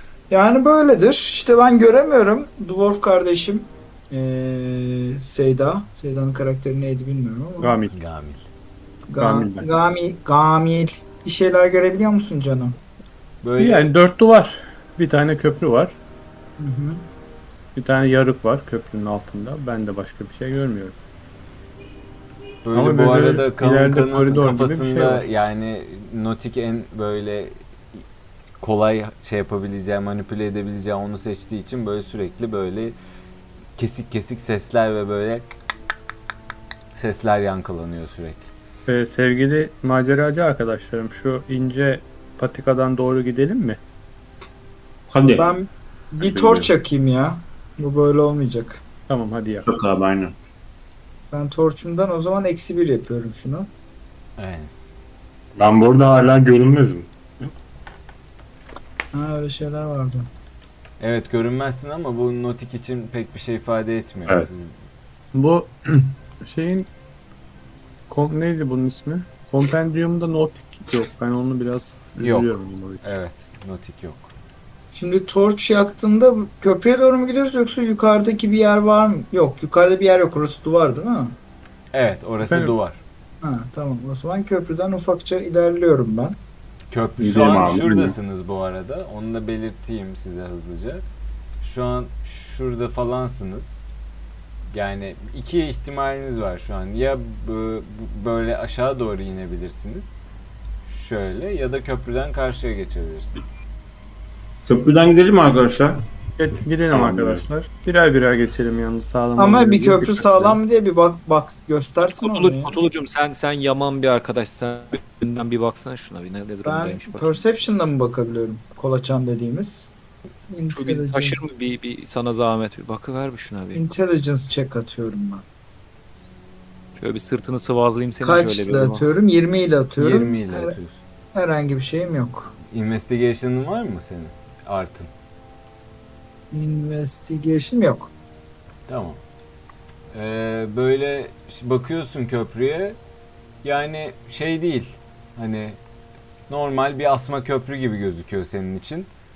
Yani böyledir. İşte ben göremiyorum. Dwarf kardeşim ee, Seyda. Seyda'nın karakteri neydi bilmiyorum ama. Gamil. Gamil. Gamil ben. Ga- Gamil. Gamil. Bir şeyler görebiliyor musun canım? Böyle Yani dört duvar. Bir tane köprü var. Hı hı. Bir tane yarık var köprünün altında. Ben de başka bir şey görmüyorum. Böyle Ama bu böyle arada ileride Kanka'nın koridor gibi bir şey kafasında var. yani Notik en böyle kolay şey yapabileceği, manipüle edebileceği onu seçtiği için böyle sürekli böyle kesik kesik sesler ve böyle sesler yankılanıyor sürekli. Ee, sevgili maceracı arkadaşlarım şu ince patikadan doğru gidelim mi? Hadi. Ben bir torç yakayım ya. Bu böyle olmayacak. Tamam hadi ya. Çok abi aynen. Ben torçumdan o zaman eksi bir yapıyorum şunu. Aynen. Ben burada hala görünmezim. Ha öyle şeyler vardı. Evet görünmezsin ama bu Notik için pek bir şey ifade etmiyor. Evet. Siz- Bu şeyin kon, neydi bunun ismi? Kompendium'da notik yok. Ben onu biraz Yok. üzülüyorum bunun için. Evet Notik yok. Şimdi torç yaktığımda köprüye doğru mu gidiyoruz yoksa yukarıdaki bir yer var mı? Yok yukarıda bir yer yok. Orası duvar değil mi? Evet orası Efendim? duvar. Ha tamam. O zaman köprüden ufakça ilerliyorum ben. Köprü. Şu Gidelim an abi, şuradasınız bu arada. Onu da belirteyim size hızlıca. Şu an şurada falansınız. Yani iki ihtimaliniz var şu an. Ya bö- böyle aşağı doğru inebilirsiniz. Şöyle ya da köprüden karşıya geçebilirsiniz. Köprüden gidelim mi arkadaşlar. Evet, gidelim Tamam, arkadaşlar. Birer birer geçelim yalnız sağlam. Ama olmayı bir dikkat köprü edelim. sağlam mı diye bir bak bak göstersin onu Kutulu, ya. Kutulucum sen sen yaman bir arkadaş. Sen önden bir baksana şuna bir ne, ne Ben durumdaymış. bak. Perception'la mı bakabiliyorum? Kolaçan dediğimiz. Şu bir Intelligence, taşır mı bir, bir sana zahmet bir bakıver bir şuna bir. intelligence check atıyorum ben. Şöyle bir sırtını sıvazlayayım senin Kaç şöyle ile bir. ama. atıyorum? 20 ile atıyorum. 20 ile Her- atıyorsun. herhangi bir şeyim yok. Investigation'ın var mı senin? Artın. Investigation yok. Tamam. Ee, böyle ş- bakıyorsun köprüye. Yani şey değil. Hani normal bir asma köprü gibi gözüküyor senin için.